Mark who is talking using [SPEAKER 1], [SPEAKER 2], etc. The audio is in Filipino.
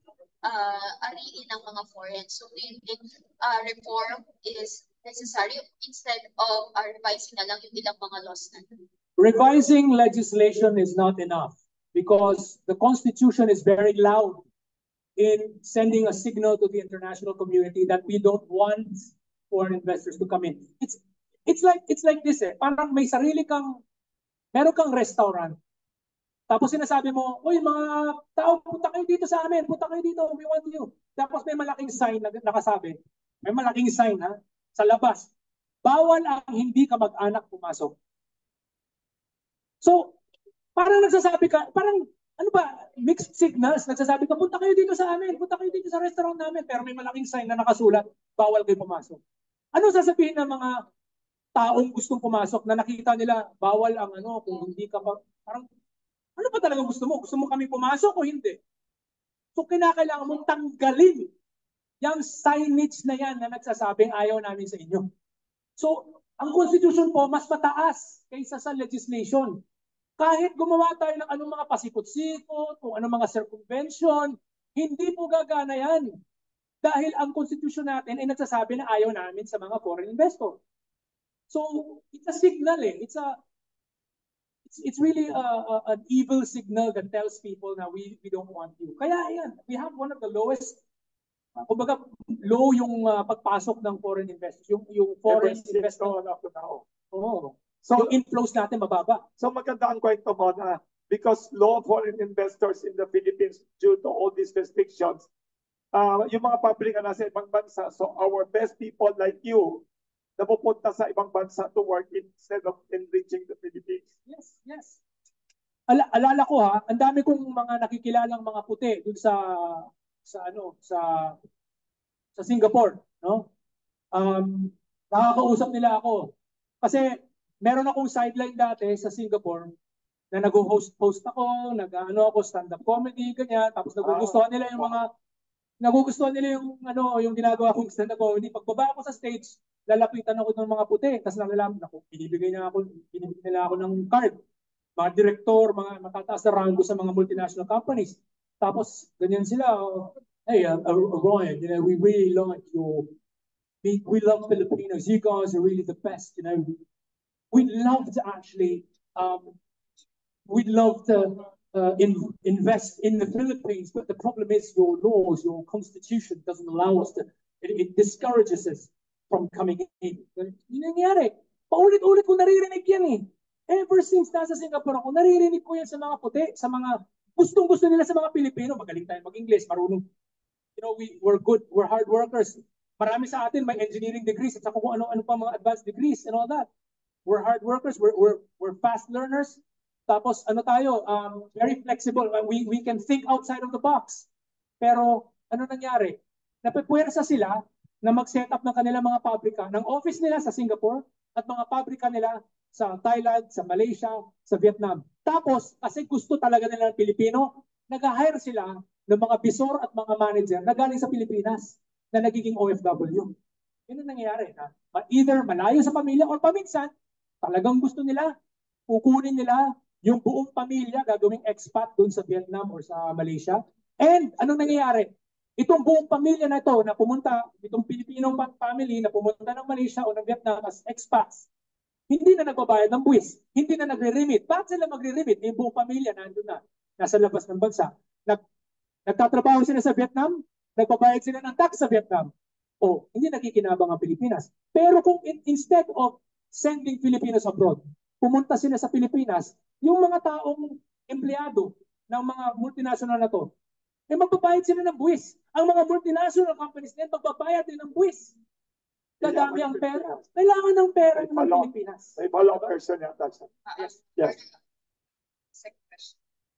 [SPEAKER 1] uh, ariin ng mga foreign. So, you think uh, reform is necessary instead of uh, revising na lang yung ilang mga laws natin?
[SPEAKER 2] Revising legislation is not enough because the Constitution is very loud in sending a signal to the international community that we don't want foreign investors to come in. It's it's like it's like this eh. Parang may sarili kang meron kang restaurant. Tapos sinasabi mo, "Uy, mga tao, punta kayo dito sa amin. Punta kayo dito. We want you." Tapos may malaking sign na nakasabi. May malaking sign ha sa labas. Bawal ang hindi ka mag-anak pumasok. So, parang nagsasabi ka, parang ano ba, mixed signals, nagsasabi ka, punta kayo dito sa amin, punta kayo dito sa restaurant namin, pero may malaking sign na nakasulat, bawal kayo pumasok. Ano sasabihin ng mga taong gustong pumasok na nakita nila bawal ang ano kung hindi ka pa, parang ano ba talaga gusto mo? Gusto mo kami pumasok o hindi? So kinakailangan mong tanggalin yung signage na yan na nagsasabing ayaw namin sa inyo. So, ang constitution po mas mataas kaysa sa legislation. Kahit gumawa tayo ng anong mga pasikot-sikot, kung anong mga circumvention, hindi po gagana yan. Dahil ang constitution natin ay nagsasabi na ayaw namin sa mga foreign investor. So, it's a signal eh. It's a it's, it's really a, a, an evil signal that tells people na we we don't want you. Kaya yan, we have one of the lowest uh, kumbaga low yung uh, pagpasok ng foreign investors, yung yung foreign
[SPEAKER 3] noon up to now.
[SPEAKER 2] Oo.
[SPEAKER 3] So,
[SPEAKER 2] yung inflows natin mababa.
[SPEAKER 3] so maganda ang kwento mo na because low foreign investors in the Philippines due to all these restrictions, uh, yung mga public na nasa ibang bansa, so our best people like you, na pupunta sa ibang bansa to work instead of enriching the Philippines.
[SPEAKER 2] Yes, yes. Ala alala ko ha, ang dami kong mga nakikilalang mga puti dun sa sa ano, sa sa Singapore, no? Um, nakakausap nila ako. Kasi meron akong sideline dati sa Singapore na nag-host host ako, nag-ano ako stand-up comedy ganyan, tapos nagugustuhan nila yung mga nagugustuhan nila yung ano, yung ginagawa kong stand-up comedy. Pagbaba ako sa stage, lalapitan ako ng mga puti, tapos nalaman ako, binibigay niya ako, binibigay nila ako ng card. Mga direktor, mga matataas na rango sa mga multinational companies. Tapos, ganyan sila, oh, hey, uh, uh, Ryan, you know, we really like your, we, we love Filipinos. You guys are really the best, you know. We'd love to actually, um, we'd love to uh, in, invest in the Philippines, but the problem is your laws, your constitution doesn't allow us to, it, it discourages us from coming in. Yun nangyari. Paulit-ulit ko naririnig yan eh. Ever since nasa Singapore ako, naririnig ko yan sa mga puti, sa mga gustong-gusto nila sa mga Pilipino. Magaling tayo mag-English, marunong. You know, we, we're good, we're hard workers. Marami sa atin may engineering degrees at saka kung ano-ano pa mga advanced degrees and all that. We're hard workers, we're, we're, we're fast learners. Tapos ano tayo, um, very flexible. We, we can think outside of the box. Pero ano nangyari? Napipwersa sila na mag-set up ng kanilang mga pabrika, ng office nila sa Singapore at mga pabrika nila sa Thailand, sa Malaysia, sa Vietnam. Tapos, kasi gusto talaga nila ng Pilipino, nag-hire sila ng mga bisor at mga manager na galing sa Pilipinas na nagiging OFW. Yun ang nangyayari. Na either malayo sa pamilya or paminsan, talagang gusto nila, kukunin nila yung buong pamilya gagawing expat doon sa Vietnam or sa Malaysia. And anong nangyayari? Itong buong pamilya na ito na pumunta, itong Pilipinong family na pumunta ng Malaysia o ng Vietnam as expats, hindi na nagbabayad ng buwis, hindi na nagre-remit. Bakit sila magre-remit? Yung buong pamilya nandun na, nasa labas ng bansa. Nag, nagtatrabaho sila sa Vietnam, nagbabayad sila ng tax sa Vietnam. O, hindi nakikinabang ang Pilipinas. Pero kung in, instead of sending Filipinos abroad, pumunta sila sa Pilipinas, yung mga taong empleyado ng mga multinational na to, eh magbabayad sila ng buwis. Ang mga multinational companies din, magbabayad din ng buwis. Kadami ang pera. Kailangan ng pera ng mga Pilipinas.
[SPEAKER 3] May follow person yata. sir.
[SPEAKER 1] Uh,
[SPEAKER 2] Yes.
[SPEAKER 3] Yes.
[SPEAKER 1] Second question.